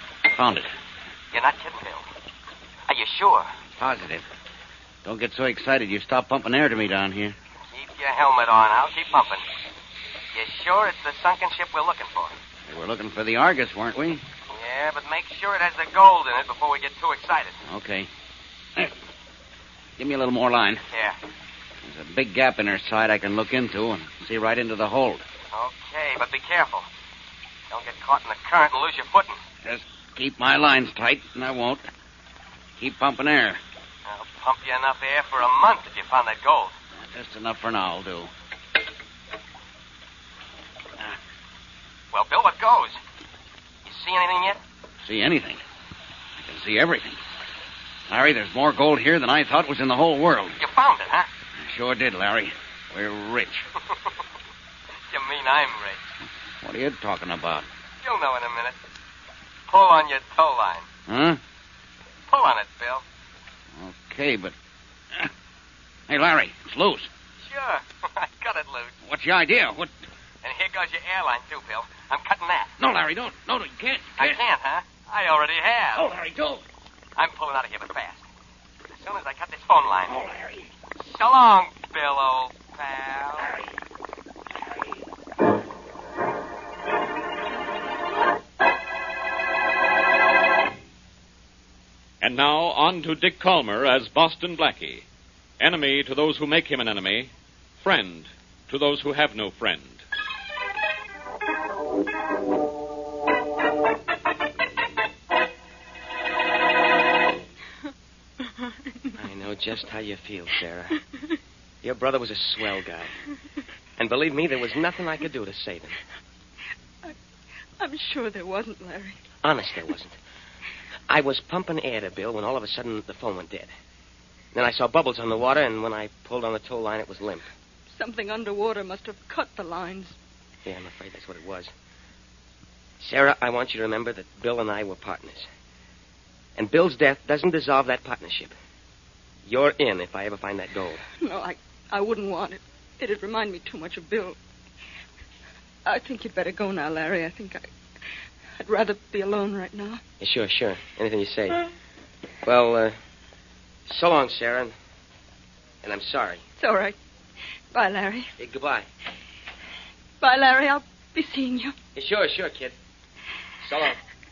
Found it. You're not kidding, Bill. Are you sure? Positive. Don't get so excited. You stop pumping air to me down here. Keep your helmet on. I'll keep pumping. You sure it's the sunken ship we're looking for? We were looking for the Argus, weren't we? Yeah, but make sure it has the gold in it before we get too excited. Okay. There. Give me a little more line. Yeah. There's a big gap in her side I can look into and see right into the hold. Okay, but be careful. Don't get caught in the current and lose your footing. Just keep my lines tight, and I won't. Keep pumping air. I'll pump you enough air for a month if you found that gold. Just enough for now will do. Uh. Well, Bill, what goes? You see anything yet? See anything. I can see everything. Larry, there's more gold here than I thought was in the whole world. You found it, huh? I sure did, Larry. We're rich. you mean I'm rich? What are you talking about? You'll know in a minute. Pull on your tow line. Huh? Pull on it, Bill. Okay, but. Uh. Hey, Larry, it's loose. Sure. I got it, Lou. What's your idea? What? And here goes your airline, too, Bill. I'm cutting that. No, Larry, don't. No, no, you can't. I can't, huh? I already have. No, Larry, don't. I'm pulling out of here, but fast. As soon as I cut this phone line. Oh, Larry. So long, Bill, oh. old pal. And now on to Dick Calmer as Boston Blackie. Enemy to those who make him an enemy, friend to those who have no friend. I know just how you feel, Sarah. Your brother was a swell guy. And believe me, there was nothing I could do to save him. I'm sure there wasn't, Larry. Honest, there wasn't. I was pumping air to Bill when all of a sudden the phone went dead. Then I saw bubbles on the water, and when I pulled on the tow line, it was limp. Something underwater must have cut the lines. Yeah, I'm afraid that's what it was. Sarah, I want you to remember that Bill and I were partners. And Bill's death doesn't dissolve that partnership. You're in if I ever find that gold. No, I, I wouldn't want it. It'd remind me too much of Bill. I think you'd better go now, Larry. I think I, I'd rather be alone right now. Yeah, Sure, sure. Anything you say. Well, uh, so long, Sarah. and- And I'm sorry. It's all right. Bye, Larry. Hey, goodbye. Bye, Larry. I'll be seeing you. Yeah, sure, sure, kid. So long.